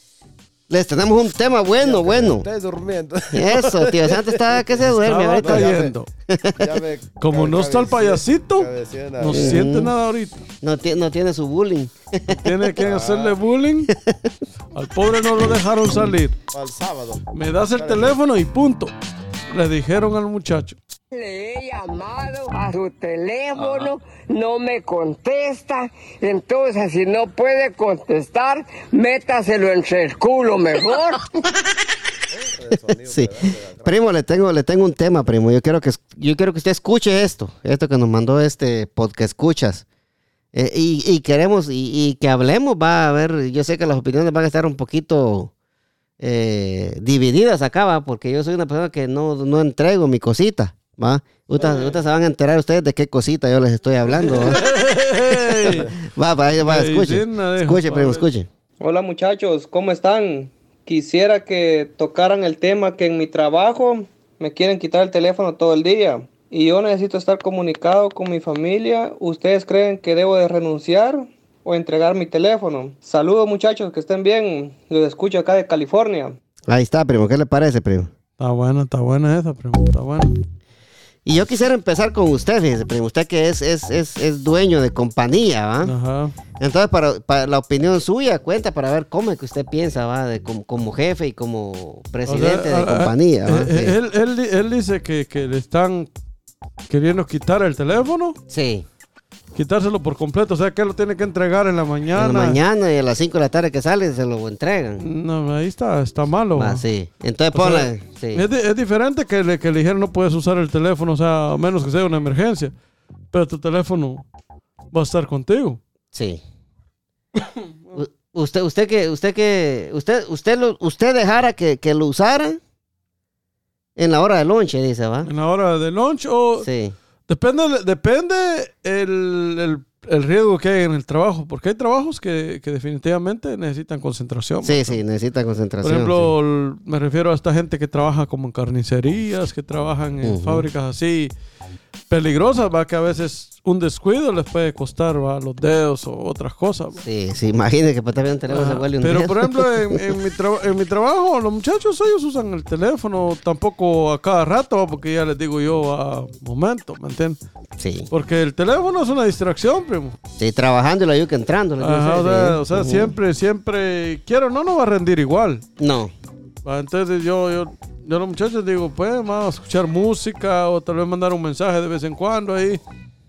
les tenemos un tema bueno, bueno. Estoy durmiendo. Eso, tío Santos está que se duerme Estaba ahorita. ya. cayendo. Ya me Como ca- no está el cabece- payasito, cabeceé en la- no siente nada ahorita. No, tie- no tiene su bullying. Tiene que hacerle bullying. Al pobre no lo dejaron salir. Al sábado. Me das el teléfono y punto. Le dijeron al muchacho. Le he llamado a su teléfono, no me contesta. Entonces, si no puede contestar, métaselo entre el culo mejor. Sí. Primo, le tengo, le tengo un tema, primo. Yo quiero que es- yo quiero que usted escuche esto, esto que nos mandó este podcast escuchas. Eh, y, y queremos, y, y que hablemos, va a ver, yo sé que las opiniones van a estar un poquito eh, divididas acá, va, porque yo soy una persona que no, no entrego mi cosita, va. Ustedes ustedes se van a enterar ustedes de qué cosita yo les estoy hablando. Va, va, va, va, escuche, Medicina, dijo, escuche, primo, padre. escuche. Hola muchachos, ¿cómo están? Quisiera que tocaran el tema que en mi trabajo me quieren quitar el teléfono todo el día y yo necesito estar comunicado con mi familia. ¿Ustedes creen que debo de renunciar o entregar mi teléfono? Saludos muchachos, que estén bien. Los escucho acá de California. Ahí está, primo, ¿qué le parece, primo? Está buena, está buena esa pregunta. Está buena. Y yo quisiera empezar con usted, fíjese, primo. Usted que es, es, es, es dueño de compañía, ¿va? Ajá. Entonces, para, para la opinión suya, cuenta para ver cómo es que usted piensa, ¿va? De, como, como jefe y como O sea, presidente de ah, ah, compañía, ¿va? eh, eh, Él, él di- él dice que, que le están queriendo quitar el teléfono, eh, Sí. quitárselo por completo. O sea, que él lo tiene que entregar en la En mañana. la mañana y a las 5 de la tarde que sale se lo entregan. No, ahí está, está malo. Va, ¿no? sí. Entonces, O sea, ponle. Sí. es, di- es diferente que le, que le dijeron no puedes usar el teléfono, o sea, a menos que sea una emergencia. Pero tu teléfono va a estar contigo. Sí. U- usted, usted que, usted que, usted, usted, lo, usted dejara que, que lo usaran en la hora de lonche, dice, ¿va? En la hora de lunch o... Sí. Depende, depende el, el- el riesgo que hay en el trabajo, porque hay trabajos que, que definitivamente necesitan concentración. Sí, sí, necesita Por concentración. ejemplo, el- me refiero a esta gente que trabaja como en carnicerías, que trabajan en Ujú. fábricas así peligrosas, va que a veces un descuido les puede costar ¿va? los dedos o otras cosas. ¿va? Sí, sí, imagínese que para también tenemos Ajá. se vuelve un Ah, Pero dedo. por ejemplo, en, en mi traba- en mi trabajo, los muchachos ellos usan el teléfono tampoco a cada rato, ¿va? porque ya les digo yo a momento, ¿me entiendes? Sí, Porque el teléfono es una distracción, primo. sí, trabajando y la yuca entrando. le digo, Ajá, sí, o sea, o sí. sea, Ujú. siempre, siempre, quiero, no, no va a rendir igual. No, Ah, Entonces yo, yo, yo a los muchachos digo, pues vamos a escuchar música o tal vez mandar un mensaje de vez en cuando ahí.